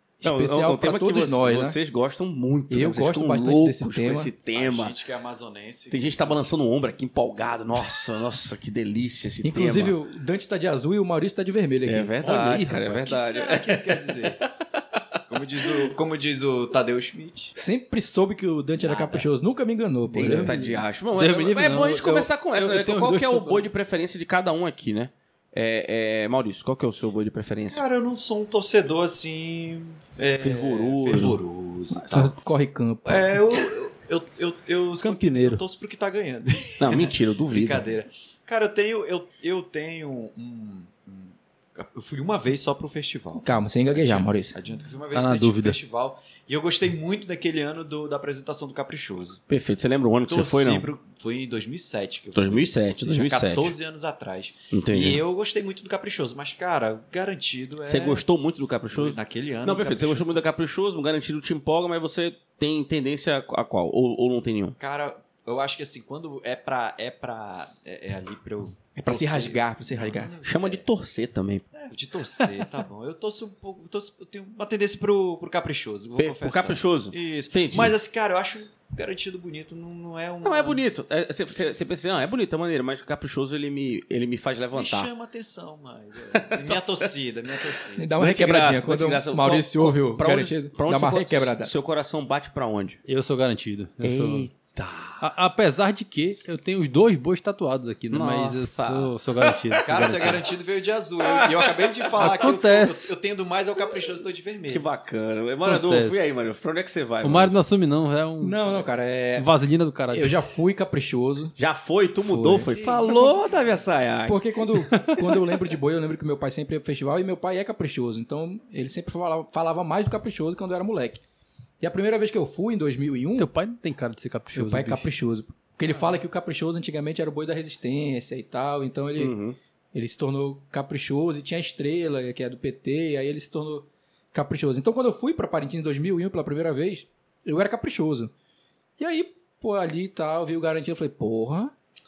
Não, especial é um tema para que todos você- nós, né? Vocês gostam muito. né? Eu Vocês gosto estão bastante loucos desse com tema. esse tema. A gente que é amazonense. Tem gente que tá balançando o ombro aqui empolgada. Nossa, nossa, que delícia esse Inclusive, tema. o Dante tá de azul e o Maurício tá de vermelho aqui. É verdade, Olha aí, cara, é rapaz. O que será que isso quer dizer? Como diz o, como diz o Tadeu Schmidt. Sempre soube que o Dante era caprichoso, nunca me enganou, pô. Eita, tá Eu- de acho. Bom, é, Deus me livre, é não. bom a gente Eu- começar com eu- essa, eu né? tenho Qual dois que é o tatuagens. boi de preferência de cada um aqui, né? É, é, Maurício, qual que é o seu boi de Ah, preferência? Cara, eu não sou um torcedor assim. é, Fervoroso. tá Fervoroso. e Só tal. corre campo. É, eu. eu- Eu, eu, eu, Campineiro. eu torço pro que tá ganhando. Não, mentira, eu duvido. Brincadeira. Cara, eu tenho. Eu, eu tenho um, um- Eu fui uma vez só pro festival. Calma, sem gaguejar, Maurício. Adianta que eu fui uma vez Tá na só pro dúvida. festival. E eu gostei muito daquele ano do- da apresentação do Caprichoso. Perfeito. Você lembra o ano que você Torci foi, não? pro- Foi em 2007. Que eu fui. 2007, Ou seja, 2007. 14 anos atrás. E Entendi. eu gostei muito do Caprichoso, mas, cara, garantido é... Você gostou muito do Caprichoso? Naquele ano. Não, perfeito. Você gostou Caprichoso- muito do Caprichoso, garantido te empolga, mas você tem tendência a qual? Ou, ou não tem nenhum? Cara, eu acho que assim, quando é pra... É, pra, é, é ali pra eu... É pra se torcer. rasgar, pra se rasgar. Chama de torcer também. É, de torcer, tá bom. Eu torço um pouco... eu torço- eu tenho uma tendência pro, pro Caprichoso, vou Pe- confessar. O Caprichoso. Isso. Entendi. Mas, assim, cara, eu acho garantido bonito, não, não é um... Não, é bonito. É, Você você- você pensa, ah, é bonito, é maneiro, mas o caprichoso ele me, ele me faz Me levantar. chama atenção, mas... é. minha torcida, minha torcida. Ele Dá uma Dante requebradinha. Graça, Quando Dante Graça, o Maurício qual- ouve o pra onde- garantido, pra onde dá uma seu- requebrada. Seu coração bate pra onde? Eu sou garantido. Eu sou... Eita! A- apesar de que eu tenho os dois bois tatuados aqui, né? Mas eu Nossa. sou, sou garantido. sou Cara, tu é garantido. garantido veio de azul. Eu, e eu acabei de falar Acontece. que eu, sou- eu, eu tendo mais ao caprichoso e tô de vermelho. Que bacana. Maradona, Acontece. fui aí, Mario. Pra onde é que você vai? O Mário Maradona? não assume, não. É um Não, não, cara, é... vaselina do caralho. Eu já fui caprichoso. Já foi, tu mudou, foi. Falou, Davi Assayag. Porque quando, quando eu lembro de boi, eu lembro que meu pai sempre ia pro festival e meu pai é caprichoso. Então, ele sempre falava, falava mais do caprichoso quando eu era moleque. E a primeira vez que eu fui, em 2001, Teu pai não tem cara de ser caprichoso. meu pai é bicho. Ah. caprichoso. Porque ele fala que o caprichoso antigamente era o boi da resistência e tal. Então, ele, Uhum. ele se tornou caprichoso e tinha a estrela, que é do PT. E aí, ele se tornou caprichoso. Então, quando eu fui pra Parintins em 2001 pela primeira vez, eu era caprichoso. E aí, pô, ali e tal, vi o garantido. Eu falei, porra,